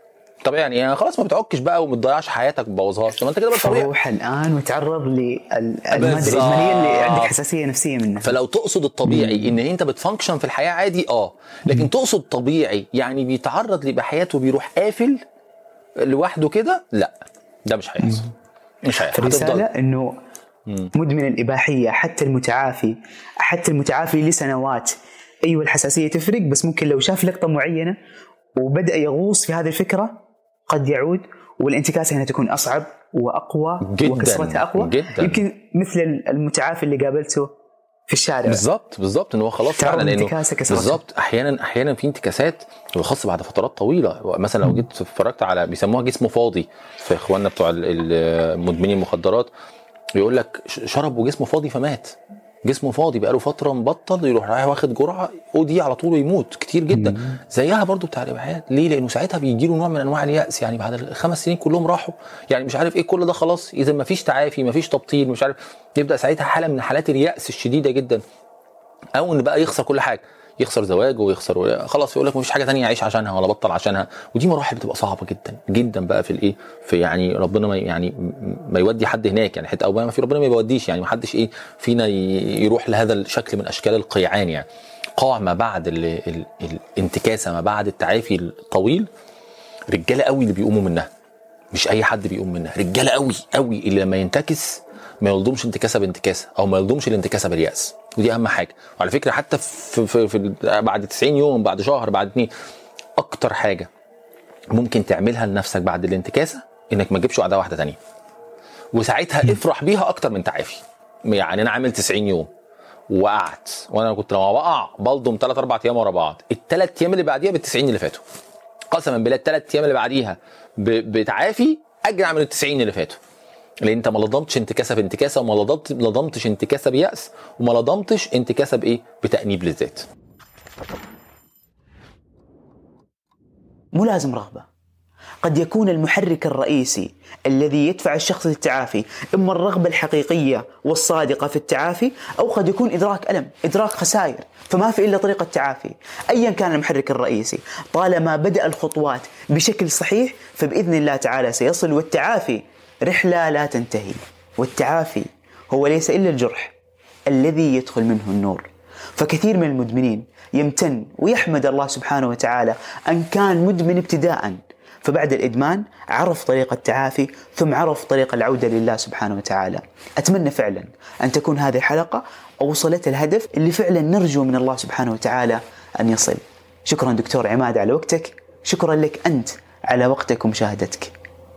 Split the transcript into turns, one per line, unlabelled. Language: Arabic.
طبيعي يعني, يعني خلاص ما بتعكش بقى وما تضيعش حياتك ما تبوظهاش طب انت كده بقى طبيعي.
روح الآن وتعرض للماده. الادمانيه اللي عندك حساسية نفسية منها.
فلو تقصد الطبيعي إن أنت بتفانكشن في الحياة عادي آه. لكن تقصد طبيعي يعني بيتعرض لبحياته وبيروح قافل لوحده كده؟ لا. ده مش هيحصل. مش هيحصل.
فالرساله إنه مدمن الإباحية حتى المتعافي حتى المتعافي لسنوات. أيوه الحساسية تفرق بس ممكن لو شاف لقطة معينة وبدأ يغوص في هذه الفكرة قد يعود والانتكاسه هنا تكون أصعب وأقوى
جداً،
وكسرتها أقوى.
جداً.
يمكن مثل المتعافي اللي قابلته في الشارع.
بالظبط بالظبط ان هو خلاص فعلا
كسرتها.
بالظبط أحيانا أحيانا في انتكاسات وخاصة بعد فترات طويلة. مثلا لو جيت اتفرجت على بيسموها جسمه فاضي في إخواننا بتوع ال- ال- مدمنين المخدرات يقول لك شرب وجسمه فاضي فمات. جسمه فاضي بقاله فترة مبطل يروح رايح واخد جرعة ودي على طول يموت كتير جدا. زيها برضو بتاع الاباحيات ليه؟ لأنه ساعتها بيجي له نوع من أنواع اليأس. يعني بعد الخمس سنين كلهم راحوا. يعني مش عارف إيه كل ده خلاص. إذا ما فيش تعافي ما فيش تبطيل مش عارف. يبدأ ساعتها حالة من حالات اليأس الشديدة جدا. أو إن بقى يخسر كل حاجة. يخسر زواجه ويخسر خلاص يقول لك مفيش حاجة تانية يعيش عشانها ولا بطل عشانها. ودي مراحل بتبقى صعبة جدا جدا بقى في الإيه؟ في يعني ربنا ما يعني ما يودي حد هناك يعني حتى أو ما في ربنا ما يوديش يعني ما حدش إيه فينا يروح لهذا الشكل من أشكال القيعان يعني. قاع ما بعد ال ال الانتكاسة ما بعد التعافي الطويل رجالة قوي اللي بيقوموا منها مش أي حد بيقوم منها رجالة قوي قوي اللي لما ينتكس ما يلضمش انتكاسة بانتكاسة أو ما يلضمش الانتكاسة باليأس. ودي أهم حاجة. وعلى فكرة حتى في, في, في بعد 90 يوم بعد شهر بعد اتنين أكتر حاجة ممكن تعملها لنفسك بعد الانتكاسة إنك ما تجيبش وعدة واحدة تانية. وساعتها افرح بيها أكتر من تعافي. يعني أنا عامل 90 يوم وقعت وأنا كنت لما بقع بلضم 3 4 أيام ورا بعض. الثلاث أيام اللي بعديها بال 90 اللي فاتوا. قسما بالله الثلاث أيام اللي بعديها بتعافي اجرع من ال 90 اللي فاتوا. لأن أنت ما لضمتش انتكاسة بانتكاسة وما لضمت لضمتش انتكاسة بيأس وما لضمتش انتكاسة بإيه؟ بتأنيب للذات.
مو لازم رغبة قد يكون المحرك الرئيسي الذي يدفع الشخص للتعافي إما الرغبة الحقيقية والصادقة في التعافي أو قد يكون إدراك ألم إدراك خسائر فما في إلا طريقة تعافي أيا كان المحرك الرئيسي طالما بدأ الخطوات بشكل صحيح فبإذن الله تعالى سيصل والتعافي رحلة لا تنتهي والتعافي هو ليس إلا الجرح الذي يدخل منه النور. فكثير من المدمنين يمتن ويحمد الله سبحانه وتعالى أن كان مدمن ابتداء فبعد الإدمان عرف طريق التعافي ثم عرف طريق العودة لله سبحانه وتعالى. أتمنى فعلا أن تكون هذه الحلقة أوصلت الهدف اللي فعلا نرجو من الله سبحانه وتعالى أن يصل. شكرا دكتور عماد على وقتك شكرا لك أنت على وقتك ومشاهدتك.